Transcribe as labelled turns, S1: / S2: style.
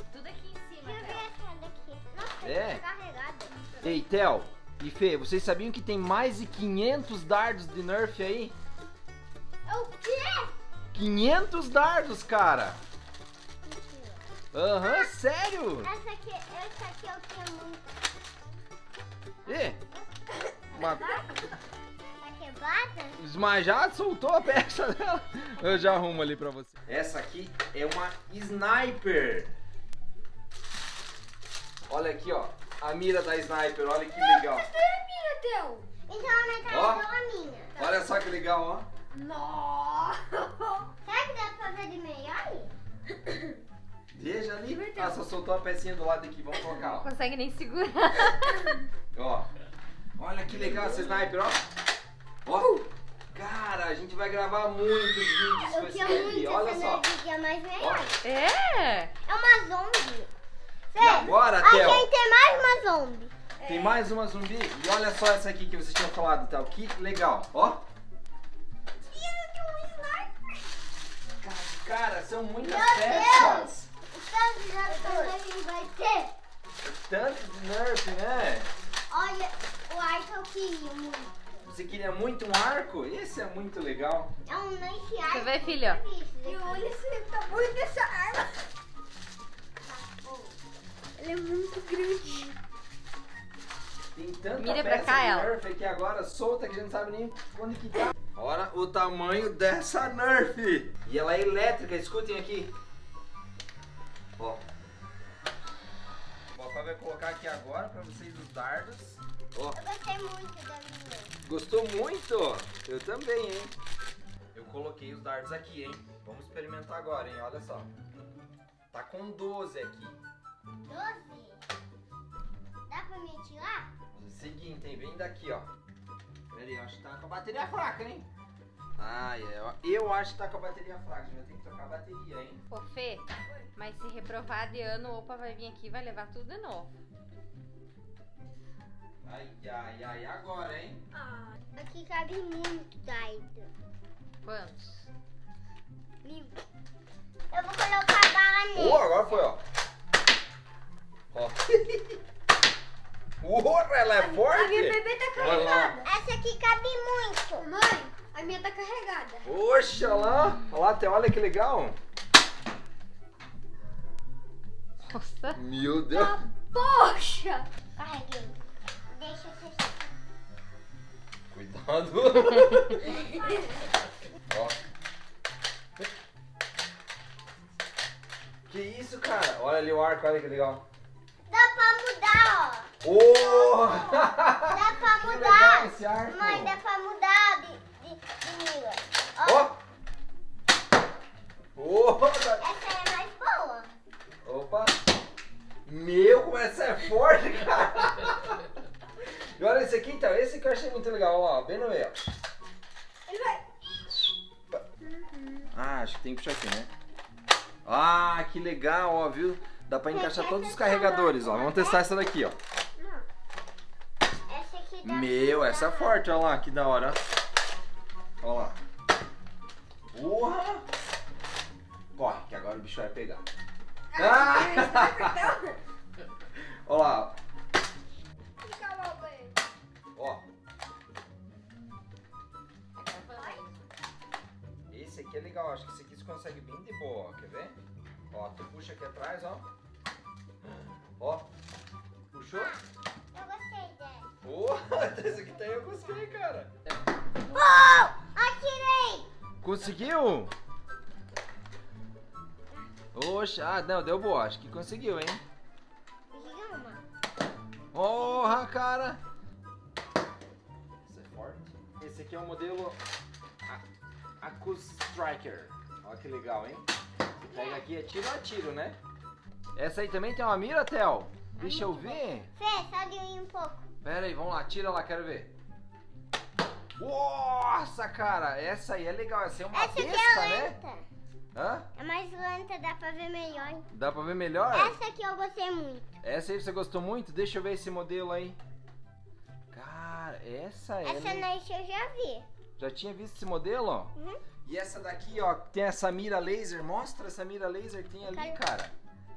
S1: Tudo aqui em cima,
S2: Deixa eu ver
S1: Theo.
S2: essa daqui. Nossa,
S3: É.
S2: carregada.
S3: Ei, Tel e Fê, vocês sabiam que tem mais de 500 dardos de Nerf aí?
S2: É o quê?
S3: 500 dardos, cara! Aham, sério?
S2: Essa aqui, essa aqui eu tenho muito.
S3: Ê, uma...
S2: Tá
S3: já soltou a peça dela. Eu já arrumo ali pra você. Essa aqui é uma sniper. Olha aqui, ó. A mira da sniper, olha que legal.
S4: Mira, Theo.
S2: Então a metade
S3: Ó.
S2: é a minha.
S3: Olha só que legal, ó.
S4: Nossa.
S2: Será que dá pra ver de melhor?
S3: Deixa ali. Ah, só soltou a pecinha do lado aqui. Vamos colocar,
S1: Não
S3: ó.
S1: consegue nem segurar.
S3: Ó. Olha que legal esse sniper, ó. Ó. Cara, a gente vai gravar muitos vídeos com esse aqui. Olha só.
S2: energia mais melhor.
S1: É!
S2: É uma zombie.
S3: E agora, Theo?
S2: gente tem mais uma zombie.
S3: Tem mais uma zumbi. E olha só essa aqui que você tinha falado, Théo. Que legal. Ó. Cara, são muitas
S2: Meu
S3: peças.
S2: Tanto de a gente vai ter.
S3: Tanto de Nerf, né?
S2: Olha, o arco eu queria muito.
S3: Você queria muito um arco? Esse é muito legal.
S2: É um Nerf arco.
S1: Você vê, filho?
S4: E olha esse tamanho dessa arma. Ela é muito grande.
S3: Tem tanta
S1: Mira pra
S3: peça
S1: cá,
S3: de
S1: ela.
S3: Nerf que agora solta que a gente não sabe nem onde que tá. Olha o tamanho dessa Nerf. E ela é elétrica, escutem aqui. Ó. O papai vai colocar aqui agora pra vocês os dardos. Ó.
S2: Eu gostei muito da minha.
S3: Gostou muito? Eu também, hein? Eu coloquei os dardos aqui, hein? Vamos experimentar agora, hein? Olha só. Tá com 12 aqui.
S2: 12. Dá pra me atirar?
S3: Seguinte, hein? Vem daqui, ó. Pera aí, acho que tá com a bateria fraca, hein? Ah, é, eu, acho que tá com a bateria fraca. A vai ter que trocar a bateria, hein?
S1: Ô, Fê, mas se reprovar de ano, o Opa vai vir aqui e vai levar tudo de novo.
S3: Ai, ai, ai, agora, hein?
S2: Aqui cabe muito dardo.
S1: Quantos?
S2: Mil. Eu vou colocar a bala nele.
S3: Oh, agora foi, ó. Ó. Porra, ela é
S4: A minha
S3: forte?
S4: bebê tá
S3: Olha lá.
S4: carregada.
S2: Essa aqui cabe muito.
S4: Mãe, a minha tá carregada.
S3: Poxa, olha lá. Olha lá, até olha que legal.
S1: Nossa.
S3: Meu Deus.
S4: Poxa!
S2: Carreguei. Deixa eu ser.
S3: Cuidado. Ó. Que isso, cara? Olha ali o arco, olha que legal.
S2: Dá pra mudar,
S3: Oh!
S2: ó. Dá pra
S3: Que
S2: mudar.
S3: legal esse arco.
S2: Mãe, dá pra mudar de, de, de Mila. Ó,
S3: Ó! Oh!
S2: essa é mais boa.
S3: Opa! Meu, como essa é forte, cara! E olha esse aqui, então. Esse que eu achei muito legal, ó. Bem no meio, ó.
S4: Ele vai.
S3: Ah, acho que tem que puxar aqui, né? Ah, que legal, ó, viu? Dá pra encaixar todos os carregadores, ó. Vamos testar essa daqui, ó. Meu, essa é forte, olha lá, que da hora. ó. Olha lá. Porra! Corre, que agora o bicho vai pegar. Ah! Conseguiu? Oxa, ah, não, deu boa. Acho que conseguiu, hein? Porra, cara! Esse é forte. Esse aqui é o modelo Acus Striker. Olha que legal, hein? Você pega aqui, é tiro a tiro, né? Essa aí também tem uma mira, Theo? Deixa eu ver.
S2: Fê, sobe aí um pouco.
S3: Pera aí, vamos lá, tira lá, quero ver. Nossa, cara, essa aí é legal. Essa é uma
S2: Essa aqui
S3: besta,
S2: é
S3: né?
S2: lenta.
S3: Hã?
S2: É mais lenta, dá pra ver melhor.
S3: Dá pra ver melhor?
S2: Essa aqui eu gostei muito.
S3: Essa aí você gostou muito? Deixa eu ver esse modelo aí. Cara, essa é.
S2: Essa Night eu já vi.
S3: Já tinha visto esse modelo, ó?
S2: Uhum.
S3: E essa daqui, ó, tem essa mira laser. Mostra essa mira laser que tem ali,
S2: Quero-
S3: cara.